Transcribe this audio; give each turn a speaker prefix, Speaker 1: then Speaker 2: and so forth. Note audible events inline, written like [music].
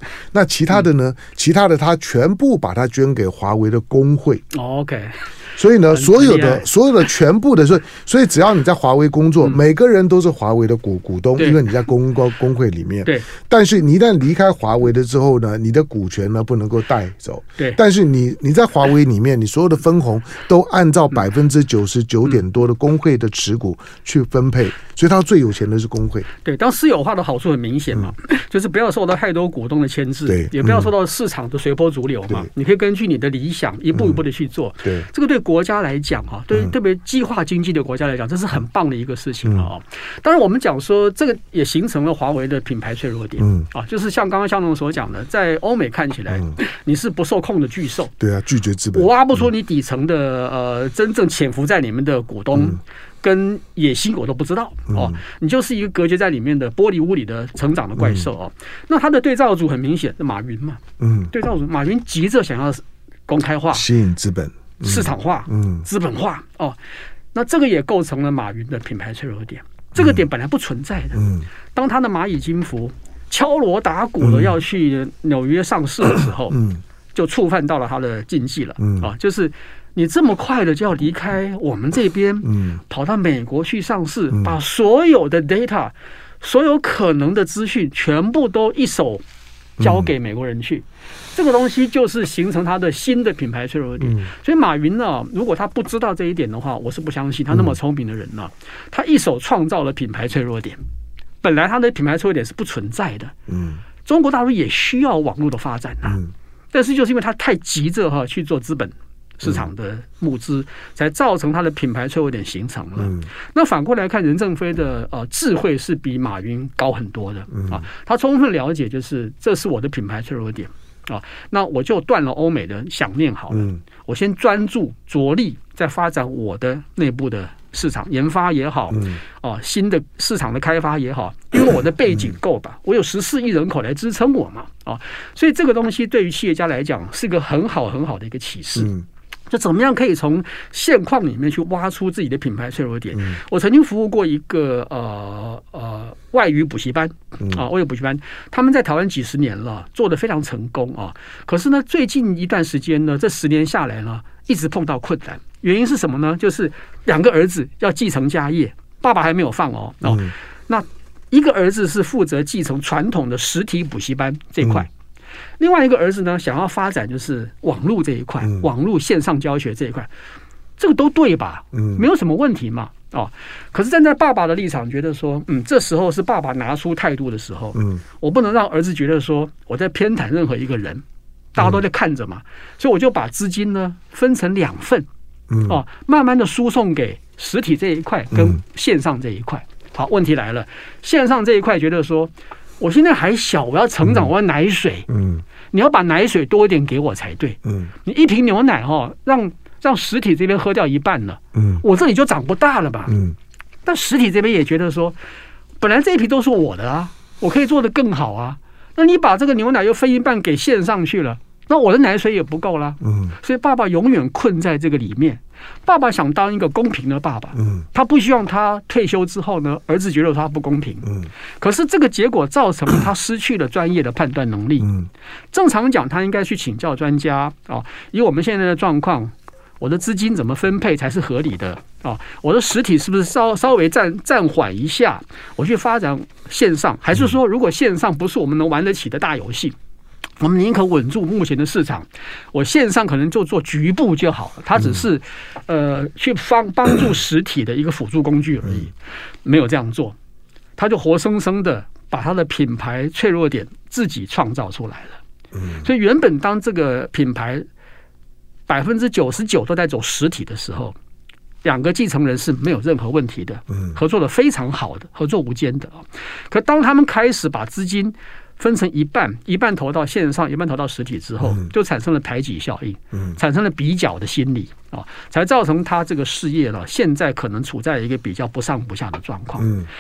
Speaker 1: [laughs]
Speaker 2: 那其他的呢？其他的他全部把它捐给华为的工会。
Speaker 1: OK。”
Speaker 2: 所以呢，所有的所有的全部的，所以所以只要你在华为工作，每个人都是华为的股股东，因为你在工工工会里面。
Speaker 1: 对。
Speaker 2: 但是你一旦离开华为了之后呢，你的股权呢不能够带走。
Speaker 1: 对。
Speaker 2: 但是你你在华为里面，你所有的分红都按照百分之九十九点多的工会的持股去分配，所以他最有钱的是工会。
Speaker 1: 对。当私有化的好处很明显嘛，[laughs] 就是不要受到太多股东的牵制，对，也不要受到市场的随波逐流嘛。你可以根据你的理想一步一步的去做。对。这个对。国家来讲，哈，对特别计划经济的国家来讲，这是很棒的一个事情了啊。当然，我们讲说这个也形成了华为的品牌脆弱点，嗯啊，就是像刚刚香龙所讲的，在欧美看起来，你是不受控的巨兽，
Speaker 2: 对啊，拒绝资本，
Speaker 1: 我挖不出你底层的呃真正潜伏在里面的股东跟野心，我都不知道哦，你就是一个隔绝在里面的玻璃屋里的成长的怪兽哦。那他的对照组很明显是马云嘛，嗯，对照组马云急着想要公开化，
Speaker 2: 吸引资本。
Speaker 1: 市场化，嗯，资本化，哦，那这个也构成了马云的品牌脆弱点。这个点本来不存在的，嗯，当他的蚂蚁金服敲锣打鼓的要去纽约上市的时候，嗯，就触犯到了他的禁忌了，嗯，啊，就是你这么快的就要离开我们这边，嗯，跑到美国去上市，把所有的 data，所有可能的资讯全部都一手交给美国人去。这个东西就是形成它的新的品牌脆弱点，所以马云呢，如果他不知道这一点的话，我是不相信他那么聪明的人呢，他一手创造了品牌脆弱点。本来他的品牌脆弱点是不存在的，嗯，中国大陆也需要网络的发展呐，但是就是因为他太急着哈去做资本市场的募资，才造成他的品牌脆弱点形成了。那反过来看，任正非的呃智慧是比马云高很多的啊，他充分了解就是这是我的品牌脆弱点。啊，那我就断了欧美的想念好了。嗯、我先专注着力在发展我的内部的市场研发也好，嗯、啊，新的市场的开发也好，因为我的背景够吧，嗯、我有十四亿人口来支撑我嘛，啊，所以这个东西对于企业家来讲是个很好很好的一个启示。嗯就怎么样可以从现况里面去挖出自己的品牌脆弱点？嗯、我曾经服务过一个呃呃外语补习班啊，外语补习班，他们在台湾几十年了，做的非常成功啊。可是呢，最近一段时间呢，这十年下来呢，一直碰到困难。原因是什么呢？就是两个儿子要继承家业，爸爸还没有放哦。哦，嗯、那一个儿子是负责继承传统的实体补习班这块。嗯另外一个儿子呢，想要发展就是网络这一块，嗯、网络线上教学这一块，这个都对吧？嗯，没有什么问题嘛。哦，可是站在爸爸的立场，觉得说，嗯，这时候是爸爸拿出态度的时候，嗯，我不能让儿子觉得说我在偏袒任何一个人，大家都在看着嘛，所以我就把资金呢分成两份，嗯哦，慢慢的输送给实体这一块跟线上这一块。好，问题来了，线上这一块觉得说，我现在还小，我要成长，我要奶水，嗯，你要把奶水多一点给我才对，嗯，你一瓶牛奶哦，让让实体这边喝掉一半了，嗯，我这里就长不大了吧，嗯，但实体这边也觉得说，本来这一瓶都是我的啊，我可以做得更好啊。那你把这个牛奶又分一半给线上去了，那我的奶水也不够了。嗯，所以爸爸永远困在这个里面。爸爸想当一个公平的爸爸。嗯，他不希望他退休之后呢，儿子觉得他不公平。嗯，可是这个结果造成了他失去了专业的判断能力。嗯，正常讲，他应该去请教专家啊。以我们现在的状况。我的资金怎么分配才是合理的啊？我的实体是不是稍稍微暂暂缓一下？我去发展线上，还是说如果线上不是我们能玩得起的大游戏，我们宁可稳住目前的市场。我线上可能就做局部就好了，它只是呃去帮帮助实体的一个辅助工具而已。没有这样做，他就活生生的把他的品牌脆弱点自己创造出来了。所以原本当这个品牌。百分之九十九都在走实体的时候，两个继承人是没有任何问题的，合作的非常好的，合作无间的。可当他们开始把资金分成一半，一半投到线上，一半投到实体之后，就产生了排挤效应，产生了比较的心理啊，才造成他这个事业了，现在可能处在一个比较不上不下的状况。